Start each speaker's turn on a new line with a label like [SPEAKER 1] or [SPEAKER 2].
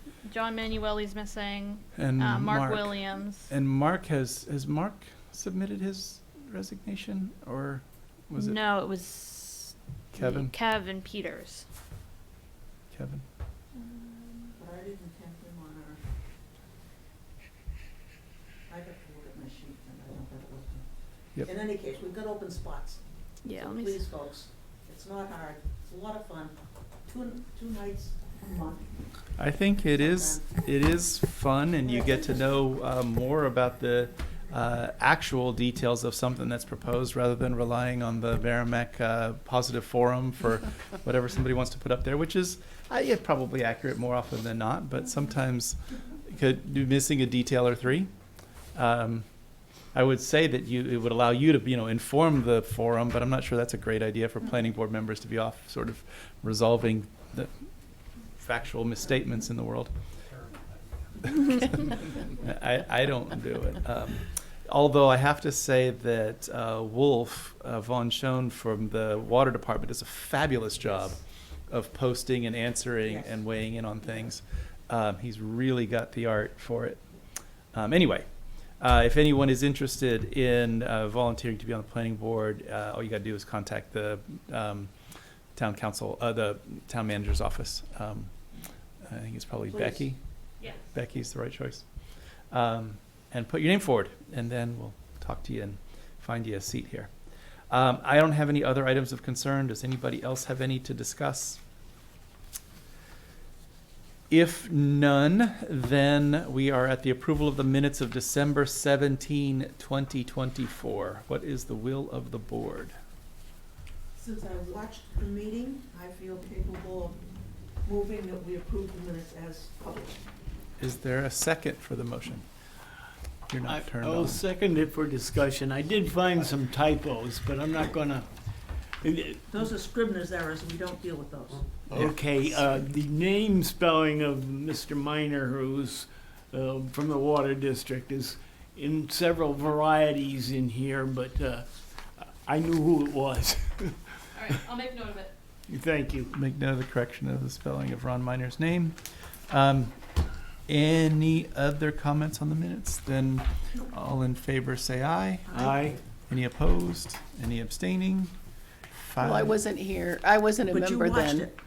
[SPEAKER 1] John Manueli's missing.
[SPEAKER 2] and
[SPEAKER 1] Uh, Mark Williams.
[SPEAKER 2] Mm, And Mark has has Mark submitted his resignation or was it
[SPEAKER 1] No, it was
[SPEAKER 2] Kevin?
[SPEAKER 1] Kevin Peters.
[SPEAKER 2] Kevin?
[SPEAKER 3] But I didn't have him on our. I got to look at my sheet and I don't have it with me.
[SPEAKER 2] Yep.
[SPEAKER 3] In any case, we've got open spots.
[SPEAKER 1] Yeah,
[SPEAKER 3] So
[SPEAKER 1] let me see.
[SPEAKER 3] Please, folks, it's not hard. It's a lot of fun. Two, two nights a month.
[SPEAKER 2] I think it is it is fun, and you get to know uh, more about the uh, actual details of something that's proposed, rather than relying on the Merrimack uh, Positive Forum for whatever somebody wants to put up there, which is uh, yeah, probably accurate more often than not, but sometimes you could be missing a detail or three. Um, I would say that you it would allow you to you know inform the forum, but I'm not sure that's a great idea for planning board members to be off sort of resolving the factual misstatements in the world.
[SPEAKER 4] Terrible.
[SPEAKER 2] I, I don't do it. Um, although I have to say that uh, Wolf uh, Von Schoen from the water department does a fabulous job of posting and answering
[SPEAKER 3] Yes.
[SPEAKER 2] and weighing in on things. Um, he's really got the art for it. Um, anyway, uh, if anyone is interested in uh, volunteering to be on the planning board, uh, all you got to do is contact the um, town council, uh, the town manager's office. Um, I think it's probably
[SPEAKER 3] Please.
[SPEAKER 2] Becky. Becky's the right choice. Um, and put your name forward, and then we'll talk to you and find you a seat here. Um, I don't have any other items of concern. Does anybody else have any to discuss? If none, then we are at the approval of the minutes of December 17, 2024. What is the will of the board?
[SPEAKER 3] Since I watched the meeting, I feel capable of moving that we approve the minutes as published.
[SPEAKER 2] Is there a second for the motion? You're
[SPEAKER 5] I- oh,
[SPEAKER 2] not turned
[SPEAKER 5] I'll
[SPEAKER 2] on.
[SPEAKER 5] second it for discussion. I did find some typos, but I'm not gonna.
[SPEAKER 3] Those are Scribner's errors, we don't deal with those.
[SPEAKER 5] Okay, uh, the name spelling of Mr. Minor, who's uh, from the Water District, is in several varieties in here, but uh, I knew who it was.
[SPEAKER 1] All right, I'll make note of it.
[SPEAKER 5] Thank you.
[SPEAKER 2] make note of the correction of the spelling of Ron Miner's name. Um, any other comments on the minutes? Then all in favor say aye.
[SPEAKER 5] Aye.
[SPEAKER 2] Any opposed? Any abstaining?
[SPEAKER 6] Well, I
[SPEAKER 2] Five-
[SPEAKER 6] wasn't here. I wasn't a
[SPEAKER 3] But you
[SPEAKER 6] member then.
[SPEAKER 3] watched it.